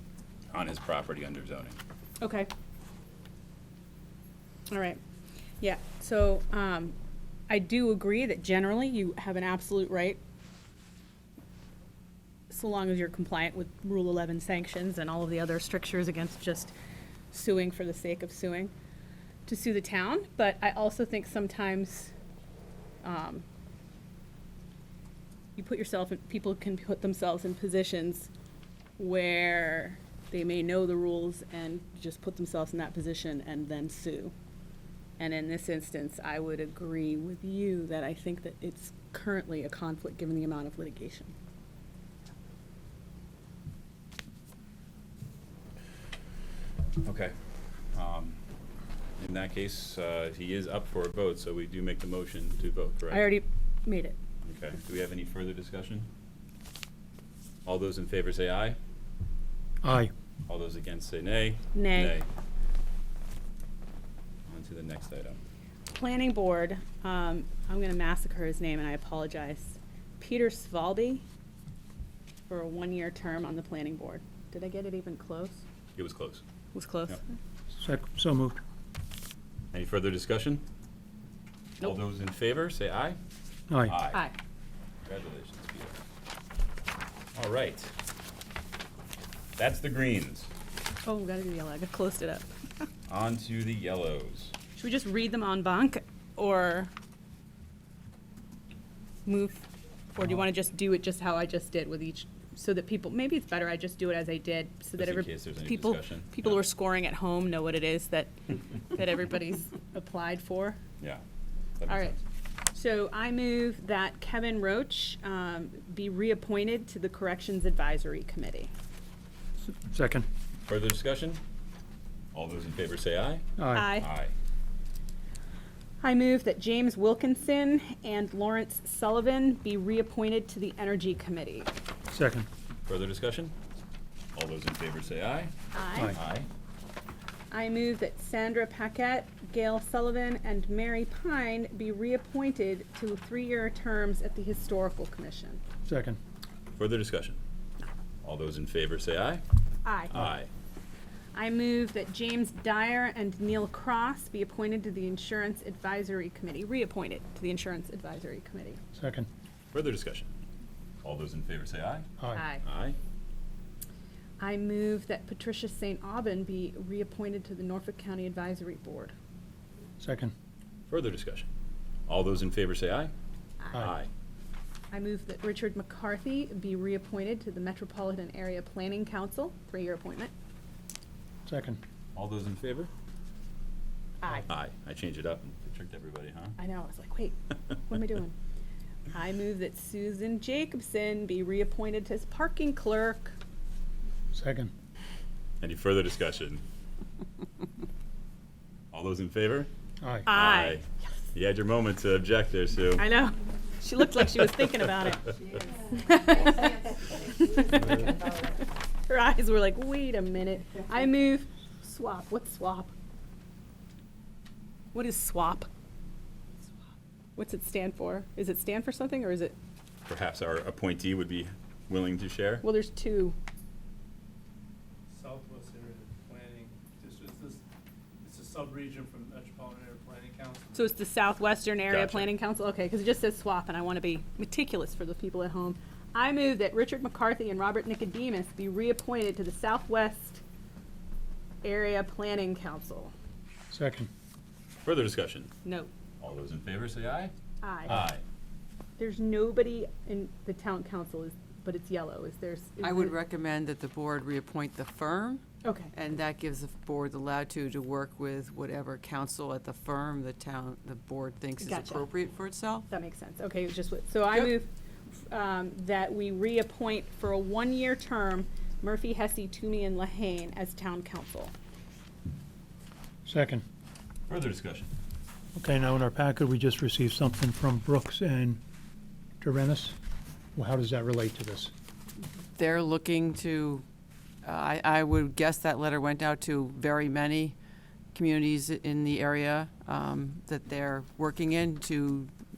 on his property under zoning. Okay. All right. Yeah, so, um, I do agree that generally you have an absolute right, so long as you're compliant with Rule 11 sanctions and all of the other strictures against just suing for the sake of suing, to sue the town. But I also think sometimes, um, you put yourself, in people can put themselves in positions where they may know the rules and just put themselves in that position and then sue. And in this instance, I would agree with you that I think that it's currently a conflict given the amount of litigation. Okay. Um, In that case, uh, he is up for a vote, so we do make the motion to vote, correct? I already made it. Okay, do we have any further discussion? All those in favor say aye. Aye. All those against say nay. Nay. On to the next item. Planning Board, um, I'm gonna massacre his name and I apologize. Peter Svalby for a one-year term on the Planning Board. Did I get it even close? It was close. Was close? Yep. Sec, so moved. Any further discussion? All Nope. those in favor, say aye. Aye. Aye. Congratulations, Peter. All right. That's the greens. Oh, we gotta do yellow. I got closed it up. On to the yellows. Should we just read them en banc or move, or do Uh-huh. you want to just do it just how I just did with each, so that people, maybe it's better I just do it as I did, so that Just in every, case there's any people, discussion. people Yeah. who are scoring at home know what it is that, that everybody's applied for. Yeah. that All makes right. sense. So I move that Kevin Roach um, be reappointed to the Corrections Advisory Committee. Second. Further discussion? All those in favor, say aye. Aye. Aye. I move that James Wilkinson and Lawrence Sullivan be reappointed to the Energy Committee. Second. Further discussion? All those in favor, say aye. Aye. Aye. Aye. I move that Sandra Paquette, Gail Sullivan, and Mary Pine be reappointed to three-year terms at the Historical Commission. Second. Further discussion? All those in favor, say aye. Aye. Aye. I move that James Dyer and Neil Cross be appointed to the Insurance Advisory Committee, reappointed to the Insurance Advisory Committee. Second. Further discussion? All those in favor, say aye. Aye. Aye. I move that Patricia St. Aubin be reappointed to the Norfolk County Advisory Board. Second. Further discussion? All those in favor, say aye. Aye. I move that Richard McCarthy be reappointed to the Metropolitan Area Planning Council, three-year appointment. Second. All those in favor? Aye. Aye. I changed it up and tricked everybody, huh? I know, I was like, wait, what am I doing? I move that Susan Jacobson be reappointed as parking clerk. Second. Any further discussion? All those in favor? Aye. Aye. You had your moment to object there, Sue. I know. She looked like she was thinking about it. Her eyes were like, wait a minute. I move, swap, what's swap? What is swap? What's it stand for? Is it stand for something or is it, Perhaps our appointee would be willing to share? well, there's two. Southwest area planning district, this, it's a sub-region from Metropolitan Area Planning Council. So it's the Southwestern Area Gotcha. Planning Council? Okay, because it just says swap, and I want to be meticulous for the people at home. I move that Richard McCarthy and Robert Nicodemus be reappointed to the Southwest Area Planning Council. Second. Further discussion? No, All those in favor, say aye. aye. Aye. There's nobody in the town council, is but it's yellow, is there's? I would Mm-hmm. recommend that the board reappoint the firm, Okay, and that gives the board the latitude to work with whatever counsel at the firm the town, the board thinks is Gotcha. appropriate for itself. that makes sense. Okay, it was just, what- so I Yep. move um, that we reappoint for a one-year term Murphy, Hesse, Toomey, and Lahane as town council. Second. Further discussion? Okay, now in our packet, we just received something from Brooks and Durenis. Well, how does that relate to this? They're looking to, uh, I, I would guess that letter went out to very many communities in the area um, that they're working in to